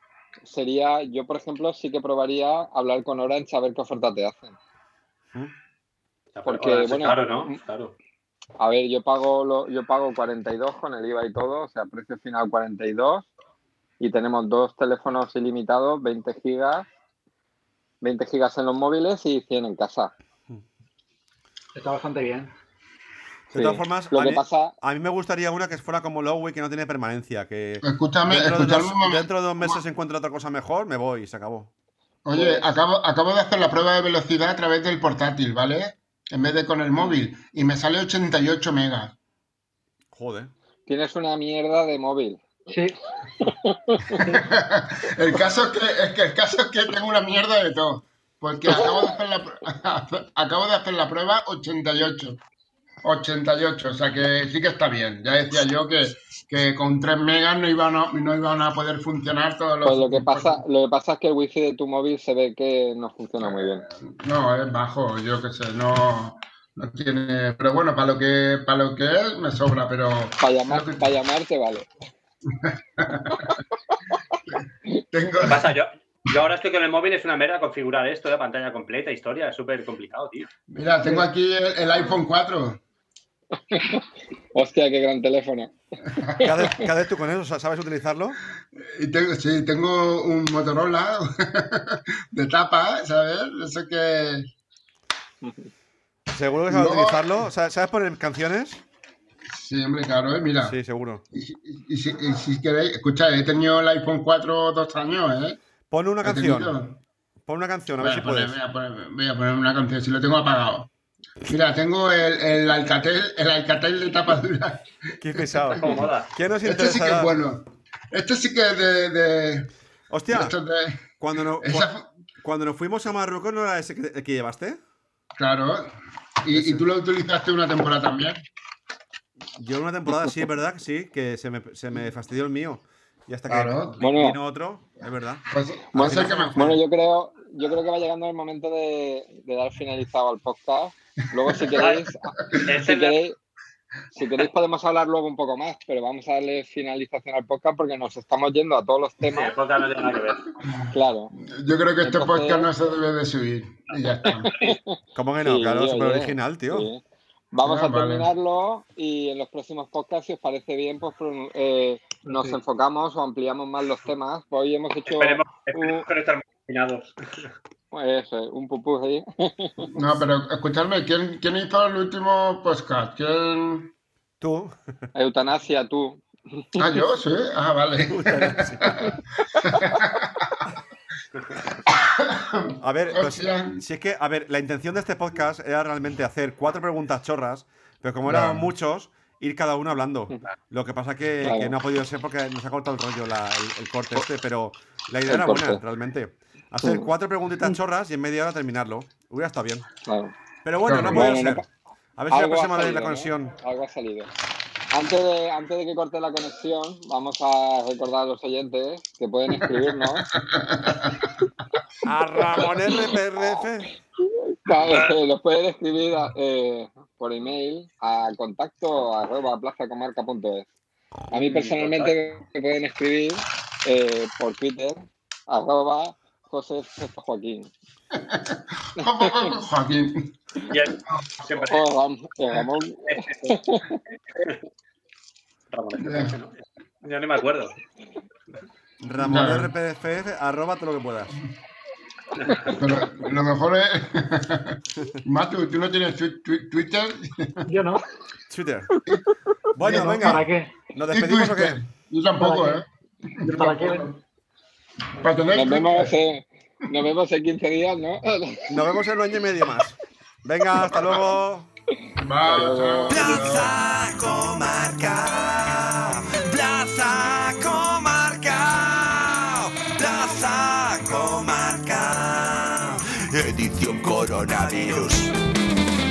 Sería, yo por ejemplo, sí que probaría hablar con Orange a ver qué oferta te hacen. Ya, pero Porque, ahora sí, bueno, claro, ¿no? Claro. A ver, yo pago lo, yo pago 42 con el IVA y todo, o sea, precio final 42 y tenemos dos teléfonos ilimitados, 20 gigas, 20 gigas en los móviles y 100 en casa. Está bastante bien. De Sí. todas formas, lo a que mí- pasa, A mí me gustaría una que fuera como Lowey, que no tiene permanencia, que Escúchame, dentro de, escuchadme dos, un momento. dentro de dos meses se encuentra otra cosa mejor, me voy y se acabó. Oye, acabo, acabo de hacer la prueba de velocidad a través del portátil, ¿vale? En vez de con el móvil. Y me sale 88 megas. Joder. tienes una mierda de móvil. Sí, El caso es que, es que el caso es que tengo una mierda de todo. Porque acabo de hacer la, pr- acabo de hacer la prueba 88. 88, o sea que sí que está bien. Ya decía yo que, que con 3 megas no iban a, no iban a poder funcionar todos los. Pues lo que pasa, lo que pasa es que el wifi de tu móvil se ve que no funciona muy bien. No, es bajo, yo qué sé, no, no tiene. Pero bueno, para lo que para lo que es, me sobra, pero. Para llamar, para llamarte vale. Tengo, ¿Qué pasa? Yo, yo ahora estoy con el móvil, es una mierda configurar esto de pantalla completa, historia, es súper complicado, tío. mira, tengo aquí el, el iPhone 4. Hostia, qué gran teléfono. ¿Cada vez, cada vez tú con eso sabes utilizarlo? Y tengo, sí, tengo un Motorola de tapa, ¿sabes? Eso que. ¿Seguro que sabes No. utilizarlo? ¿Sa- ¿Sabes poner canciones? Sí, hombre, claro, ¿eh? mira. Sí, seguro. Y, si- y si, y si queréis, escuchad, he tenido el iPhone 4 dos años, ¿eh? Pon una He tenido. canción. Pon una canción, a Voy ver si a poner- puedes. voy a poner- voy a poner una canción, si lo tengo apagado. Mira, tengo el, el Alcatel, el Alcatel de tapa dura. Qué pesado. ¿Cómo mola? ¿Qué nos Este sí que interesa? es bueno. Este sí que es de. de, Hostia, estos de- cuando, no- esa cua- cuando nos fuimos a Marruecos, ¿no era ese que, el que llevaste? Claro. ¿Y, y tú lo utilizaste una temporada también? Yo en una temporada sí, es verdad que sí, que se me, se me fastidió el mío. Y hasta que Claro. Pues, Bueno. vino otro, es verdad. Bueno, Así que- bueno, yo creo, yo creo que va llegando el momento de, de dar finalizado al podcast. Luego, si queréis, Ah, si queréis, si queréis, podemos hablar luego un poco más, pero vamos a darle finalización al podcast porque nos estamos yendo a todos los temas. El podcast no tiene nada que ver. Claro. Yo creo que este Entonces- podcast no se debe de subir. Y ya está. ¿Cómo que no? Sí, claro, oye, súper oye. original, tío. Sí. Vamos Ah, a vale. terminarlo y en los próximos podcasts, si os parece bien, pues pro- eh, nos Sí. enfocamos o ampliamos más los temas. Hoy hemos hecho Esperemos, esperemos que no estar combinados. eso, un pupurri. No, pero escuchadme, ¿quién, quién hizo el último podcast? ¿Quién? Tú. Eutanasia, tú. Ah, yo, sí. Ah, vale. A ver, pues, Hostia. si es que, a ver, la intención de este podcast era realmente hacer cuatro preguntas chorras, pero como eran Claro. muchos, ir cada uno hablando. Lo que pasa que, Claro. Oh. que no ha podido ser porque nos ha cortado el rollo la- el, el corte este, pero la idea El era corte. buena, realmente. Hacer cuatro preguntitas chorras y en media hora terminarlo. Hubiera estado bien. Claro. Pero bueno, no Claro. ha podido Bueno, ser. no A ver si la Algo ha próxima vez la salido, ¿no? conexión. Algo ha salido. Antes de, antes de que corte la conexión, vamos a recordar a los oyentes que pueden escribirnos. A Ramón RPRF. Claro, eh, los pueden escribir a, eh, por email a contacto arroba plazacomarca.es. A mí personalmente me pueden escribir eh, por Twitter arroba José F. Joaquín Joaquín. Y el- siempre. o Ram- eh, Ramón. Ramón. Yo no me acuerdo. Ramón Claro. RPRF, arroba todo lo que puedas. Pero lo mejor es. Matu, tú no tienes tu- tu- Twitter. Yo no. Twitter. Bueno, Bueno, ¿Para venga. qué? ¿Nos ¿Y despedimos o Twitter? qué? Yo tampoco, ¿Para ¿eh? Yo ¿Para qué? tampoco. Para tener Nos vemos, Twitter. eh, nos vemos en 15 días, ¿no? Nos vemos en un año y medio más. Venga, hasta luego. Vale, chao. Plaza Comarca.